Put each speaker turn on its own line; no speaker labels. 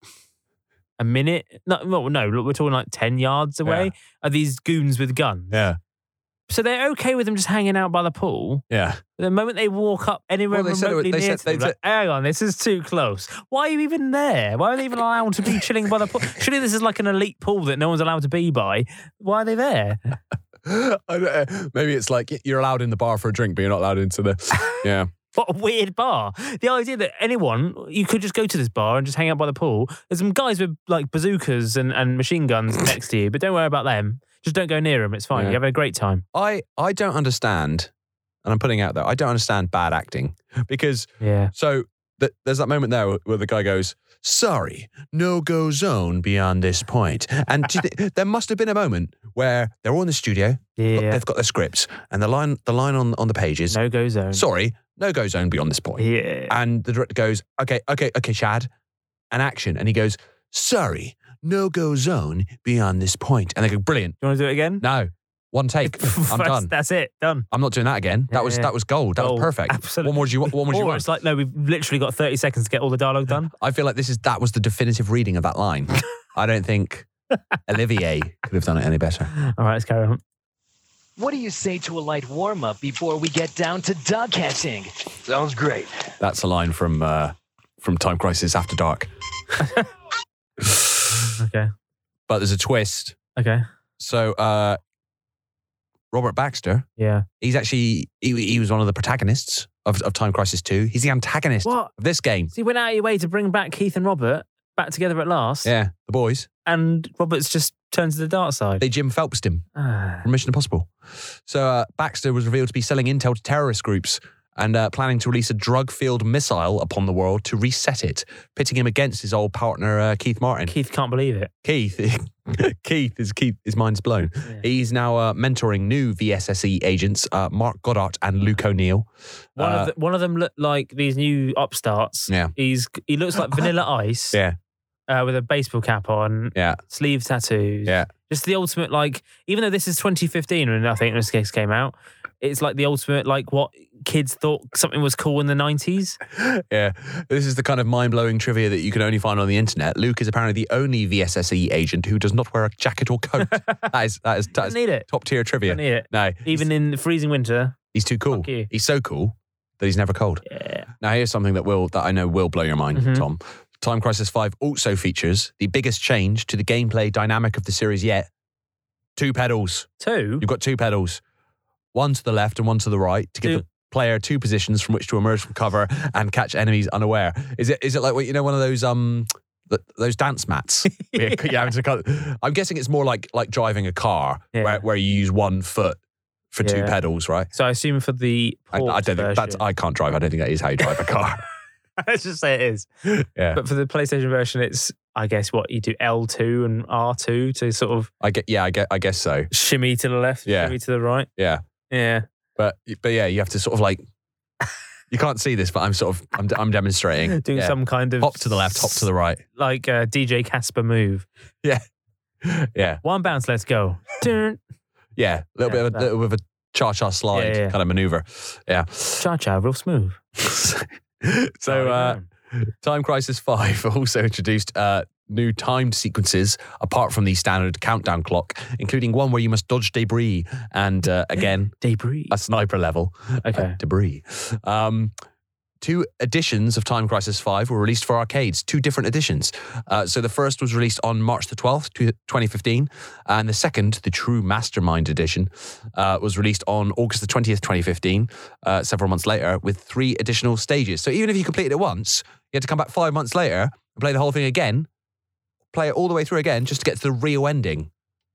a minute, no, no, no, look, we're talking like 10 yards away, are these goons with guns.
Yeah.
So they're okay with them just hanging out by the pool.
Yeah.
But the moment they walk up anywhere
Well, they said it was-
remotely
they
near
said-
to
they
them, like,
said-
hang on, this is too close. Why are you even there? Why are they even allowed to be chilling by the pool? Surely this is like an elite pool that no one's allowed to be by. Why are they there?
I don't- uh, Maybe it's like you're allowed in the bar for a drink, but you're not allowed into the. Yeah.
What a weird bar. The idea that anyone, you could just go to this bar and just hang out by the pool. There's some guys with like bazookas and, and machine guns next to you, but don't worry about them. Just don't go near them. It's fine.
Yeah.
You have a great time.
I, I don't understand, and I'm putting it out there, I don't understand bad acting because
Yeah.
so th- there's that moment there where the guy goes, Sorry, no go zone beyond this point. And do you thi- there must have been a moment where they're all in the studio,
Yeah.
they've got their scripts, and the line, the line on, on the page is,
No go zone.
Sorry, no go zone beyond this point.
Yeah.
And the director goes, Okay, okay, okay, Chad, and action. And he goes, Sorry, no go zone beyond this point. And they go, Brilliant.
Do you want to do it again?
No, one take. I'm
That's-
done.
That's it. Done.
I'm not doing that again. That
Yeah,
was
yeah.
that was gold. That
Gold.
was perfect.
Absolutely.
What more do you? What more do you
Or
want?
Oh, it's like, no, we've literally got 30 seconds to get all the dialogue done.
I feel like this is that was the definitive reading of that line. I don't think Olivier could have done it any better.
All right, let's carry on.
What do you say to a light warm up before we get down to dog catching?
Sounds great. That's a line from uh, from Time Crisis After Dark.
Okay.
But there's a twist.
Okay.
So uh, Robert Baxter,
Yeah.
he's actually he, he was one of the protagonists of, of Time Crisis Two. He's the antagonist
What?
of this game.
So you went out of your way to bring back Keith and Robert back together at last.
Yeah, the boys.
And Robert's just turned to the dark side.
They Jim Phelps him.
Ah.
from Mission Impossible. So uh, Baxter was revealed to be selling intel to terrorist groups and uh, planning to release a drug-filled missile upon the world to reset it, pitting him against his old partner uh, Keith Martin.
Keith can't believe it.
Keith, Keith is Keith. His mind's blown. He's now uh, mentoring new VSSE agents, uh, Mark Goddard and Luke O'Neill.
One,
Uh,
of the, one of them looked like these new upstarts.
Yeah.
He's he looks like Vanilla Ice.
Yeah.
Uh, with a baseball cap on.
Yeah.
Sleeve tattoos.
Yeah.
Just the ultimate like. Even though this is 2015 when I think this case came out, it's like the ultimate like what kids thought something was cool in the 90s.
yeah, this is the kind of mind blowing trivia that you can only find on the internet. Luke is apparently the only VSSE E agent who does not wear a jacket or coat. Oh, that is that is, that is
Don't need it.
top tier trivia.
Don't need it.
No,
Even in the freezing winter.
He's too cool.
Fuck you.
He's so cool that he's never cold.
Yeah.
Now here's something that will that I know will blow your mind,
Mhm.
Tom. Time Crisis 5 also features the biggest change to the gameplay dynamic of the series yet. Two pedals.
Two.
You've got two pedals. One to the left and one to the right to give
Two.
the player two positions from which to emerge from cover and catch enemies unaware. Is it is it like what you know one of those um th- those dance mats? yeah. yeah, it's a kind of- I'm guessing it's more like like driving a car where, where you use one foot for two
Yeah.
pedals, right?
So I assume for the
I,
port
I don't think that's.
version-
I can't drive. I don't think that is how you drive a car.
Let's just say it is.
yeah,
But for the PlayStation version, it's I guess what you do L two and R two to sort of
I get. Yeah, I get. I guess so.
shimmy to the left,
Yeah.
shimmy to the right.
Yeah,
Yeah.
but but yeah, you have to sort of like. You can't see this, but I'm sort of. I'm, I'm demonstrating.
Doing
yeah.
some kind of
hop to the left, hop to the right.
like uh, DJ Casper move.
Yeah. Yeah,
One bounce, let's go. Dun.
yeah. A little
Yeah,
bit of a
that.
little bit of a cha-cha slide
Yeah, yeah, yeah.
kind of maneuver. Yeah.
Cha cha, real smooth.
so uh, Time Crisis 5 also introduced uh, new timed sequences apart from the standard countdown clock, including one where you must dodge debris and, uh, again,
debris,
a sniper level.
Okay.
Uh, debris. Um, two editions of Time Crisis 5 were released for arcades, two different editions. Uh, so the first was released on March the 12th, two- 2015, and the second, the True Mastermind edition, uh, was released on August the 20th, 2015, uh, several months later, with three additional stages. So even if you completed it once, you had to come back five months later and play the whole thing again, play it all the way through again just to get to the real ending.